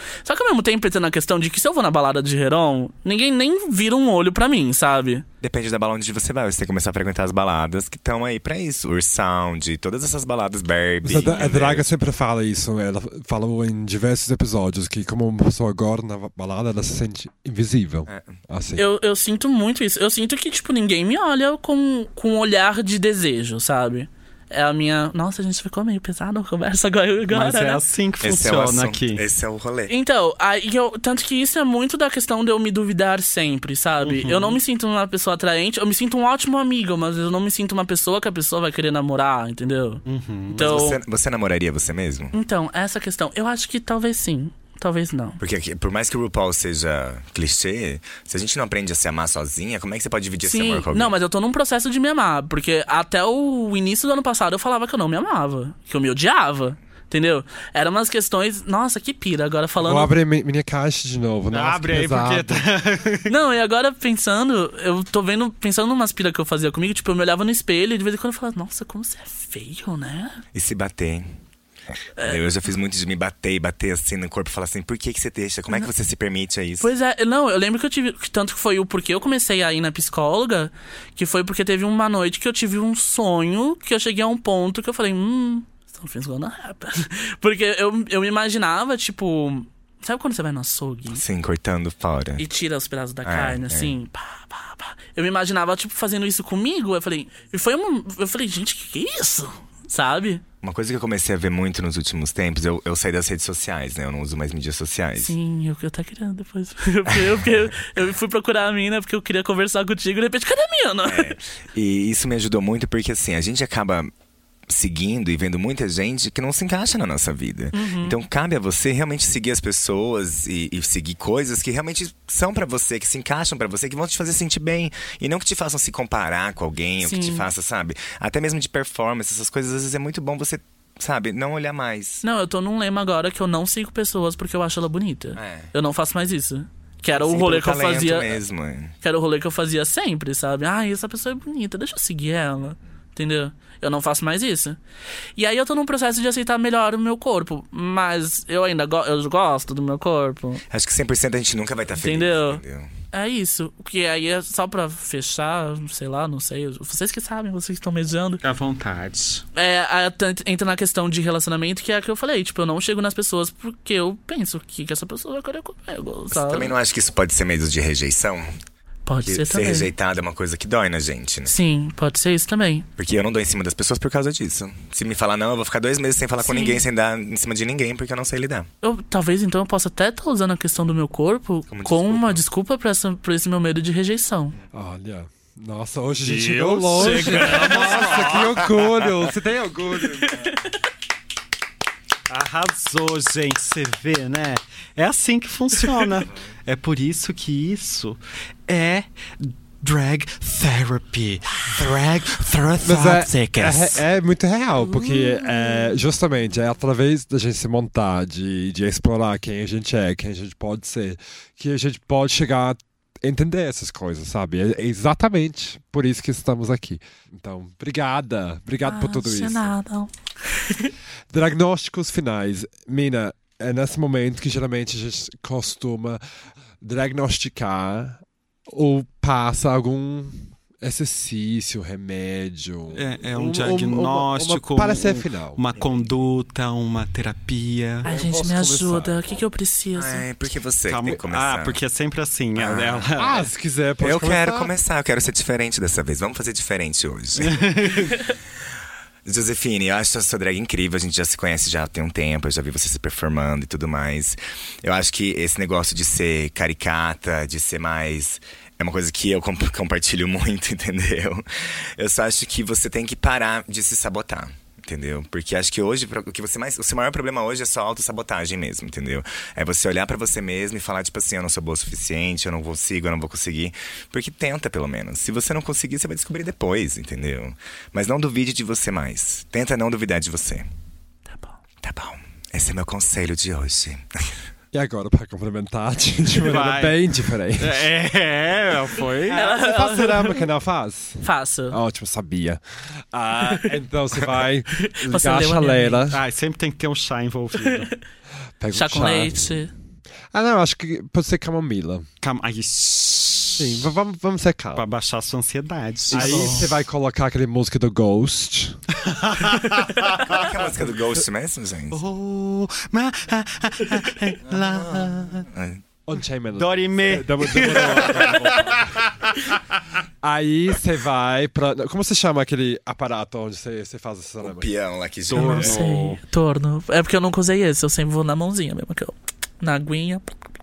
Só que ao mesmo tempo entra na questão de que se eu vou na balada de Heron, ninguém nem vira um olho pra mim, sabe? Depende da balada onde você vai. Você tem que começar a frequentar as baladas que estão aí pra isso. Ursound, todas essas baladas, Barbie. Mas a, a né? é entendeu? Draga sempre fala isso, né? ela falou em diversos episódios que, como uma pessoa agora na balada, ela se sente invisível. Assim. É. Eu, eu sinto muito isso. Eu sinto que, tipo, ninguém me olha com, com um olhar de desejo, sabe? É a minha. Nossa, a gente ficou meio pesado a conversa agora. Mas é né? assim que Esse é o funciona assunto, aqui. Esse é o rolê. Então, aí eu, tanto que isso é muito da questão de eu me duvidar sempre, Uhum. sabe? Eu não me sinto uma pessoa atraente, eu me sinto um ótimo amigo, mas eu não me sinto uma pessoa que a pessoa vai querer namorar, entendeu? Então, Uhum, Você, você namoraria você mesmo? então, essa questão, eu acho que talvez sim, talvez não. Porque aqui- por mais que o RuPaul seja clichê, se a gente não aprende a se amar sozinha, como é que você pode dividir esse Sim, amor com alguém? não, mas eu tô num processo de me amar, porque até o início do ano passado eu falava que eu não me amava, que eu me odiava, entendeu? Eram umas questões, nossa, que pira, agora falando Vou abrir mi- minha caixa de é novo. né? Nossa, Abre que aí, porque pesado. tá... Não, e agora pensando, eu tô vendo, pensando numas piras que eu fazia comigo, tipo, eu me olhava no espelho e de vez em quando eu falava, nossa, como você é feio, né? E se bater? É. Eu já fiz muito de me bater e bater assim no corpo e falar assim: por que, que você deixa? Como é que você se permite a isso? Pois é, não, eu lembro que eu tive. que Tanto que foi o porquê eu comecei a ir na psicóloga, que foi porque teve uma noite que eu tive um sonho que eu cheguei a um ponto que eu falei, hum, something's gonna happen. Porque eu, eu me imaginava, tipo. Sabe quando você vai no açougue? Sim, cortando fora. E tira os pedaços da É, carne, é. assim, pá, pá, pá. Eu me imaginava, tipo, fazendo isso comigo. Eu falei, e foi um. Eu falei, gente, que que é isso? Sabe? Uma coisa que eu comecei a ver muito nos últimos tempos, eu, eu saí das redes sociais, né? Eu não uso mais mídias sociais. Sim, eu, eu tava querendo depois. Porque eu, porque eu, eu fui procurar a mina porque eu queria conversar contigo e de repente, cadê a mina? É. E isso me ajudou muito porque, assim, a gente acaba seguindo e vendo muita gente que não se encaixa na nossa vida. Uhum. Então, cabe a você realmente seguir as pessoas e, e seguir coisas que realmente são pra você, que se encaixam pra você, que vão te fazer sentir bem. E não que te façam se comparar com alguém, ou que te Sim. faça, sabe? Até mesmo de performance, essas coisas, às vezes é muito bom você, sabe, não olhar mais. Não, eu tô num lema agora que eu não sigo pessoas porque eu acho ela bonita. É. Eu não faço mais isso. Que era o Sim, rolê pelo que eu talento fazia. Mesmo. é. Que era o rolê que eu fazia sempre, sabe? Ah, essa pessoa é bonita, deixa eu seguir ela. Entendeu? Eu não faço mais isso. E aí eu tô num processo de aceitar melhor o meu corpo. Mas eu ainda go- eu gosto do meu corpo. Acho que 100% a gente nunca vai estar feliz. Entendeu? entendeu? É isso. Que aí é só pra fechar, sei lá, não sei. Vocês que sabem, vocês que estão mediando. À vontade. É, a- tant- entra na questão de relacionamento, que é a que eu falei. Tipo, eu não chego nas pessoas porque eu penso o que, que essa pessoa vai querer comigo, Você sabe? também não acha que isso pode ser medo de rejeição? Pode Que ser ser também. rejeitado é uma coisa que dói na gente, né? Sim, pode ser isso também. Porque eu não dou em cima das pessoas por causa disso. Se me falar não, eu vou ficar dois meses sem falar com Sim. ninguém, sem dar em cima de ninguém, porque eu não sei lidar. Eu, talvez então eu possa até estar usando a questão do meu corpo Como com uma desculpa pra, essa, pra esse meu medo de rejeição. Olha. Nossa, hoje a gente Eu chegou longe. Nossa, que é orgulho. Você tem orgulho. Arrasou, gente. Você vê, né? É assim que funciona. é por isso que isso é drag therapy. Drag Mas é, therapy. é, é muito real, porque é, justamente é através da gente se montar, de, de explorar quem a gente é, quem a gente pode ser, que a gente pode chegar a entender essas coisas, sabe? É exatamente por isso que estamos aqui. Então, obrigada. Obrigado por tudo Não isso. nada. Diagnósticos finais. Mina, é nesse momento que geralmente a gente costuma diagnosticar ou passa algum exercício, remédio. É, é Um- um, um- diagnóstico. uma- uma- parecer um- final. Uma conduta, uma terapia. Ai, gente, posso me começar. ajuda. O que, que eu preciso? Ai, por que você que Calma- tem que começar? Ah, porque é sempre assim. ela- ela- Ah, se quiser, pode Eu começar. quero começar, eu quero ser diferente dessa vez. Vamos fazer diferente hoje. Josefine, eu acho a sua drag incrível. A gente já se conhece já tem um tempo, eu já vi você se performando e tudo mais. Eu acho que esse negócio de ser caricata, de ser mais. É uma coisa que eu comp- compartilho muito, entendeu? Eu só acho que você tem que parar de se sabotar. Entendeu? Porque acho que hoje, pro- o que você mais. O seu maior problema hoje é só a autossabotagem mesmo, entendeu? É você olhar pra você mesmo e falar, tipo assim, eu não sou boa o suficiente, eu não consigo, eu não vou conseguir. Porque tenta, pelo menos. Se você não conseguir, você vai descobrir depois, entendeu? Mas não duvide de você mais. Tenta não duvidar de você. Tá bom. Tá bom. Esse é meu conselho de hoje. E agora, para complementar, de de maneira Vai. bem diferente. É, foi. Ah. Você faz cerâmica, que não faz? Faça. Ótimo, sabia. Ah, então você vai Você ligar a leu a minha chaleira, Ai, sempre tem que ter um chá envolvido. pega Chá um com leite. Ah, não, acho que pode ser camomila. Calma. Ai, Sim, Sim, v- vamos, vamos ser pra calmos. baixar a sua ansiedade. Aí Isso. você vai colocar aquela música do Ghost. Qual que é a música do Ghost mesmo, gente? Oh, ma, ah, ah, ah, lá. Unchained Dorime. Demo- demorou. Aí você vai pra. Como se chama aquele aparato onde você você faz essa O cerâmica? peão lá que Eu gira. Não sei. Torno. É porque eu nunca usei esse. Eu sempre vou na mãozinha mesmo. Que eu... Na aguinha.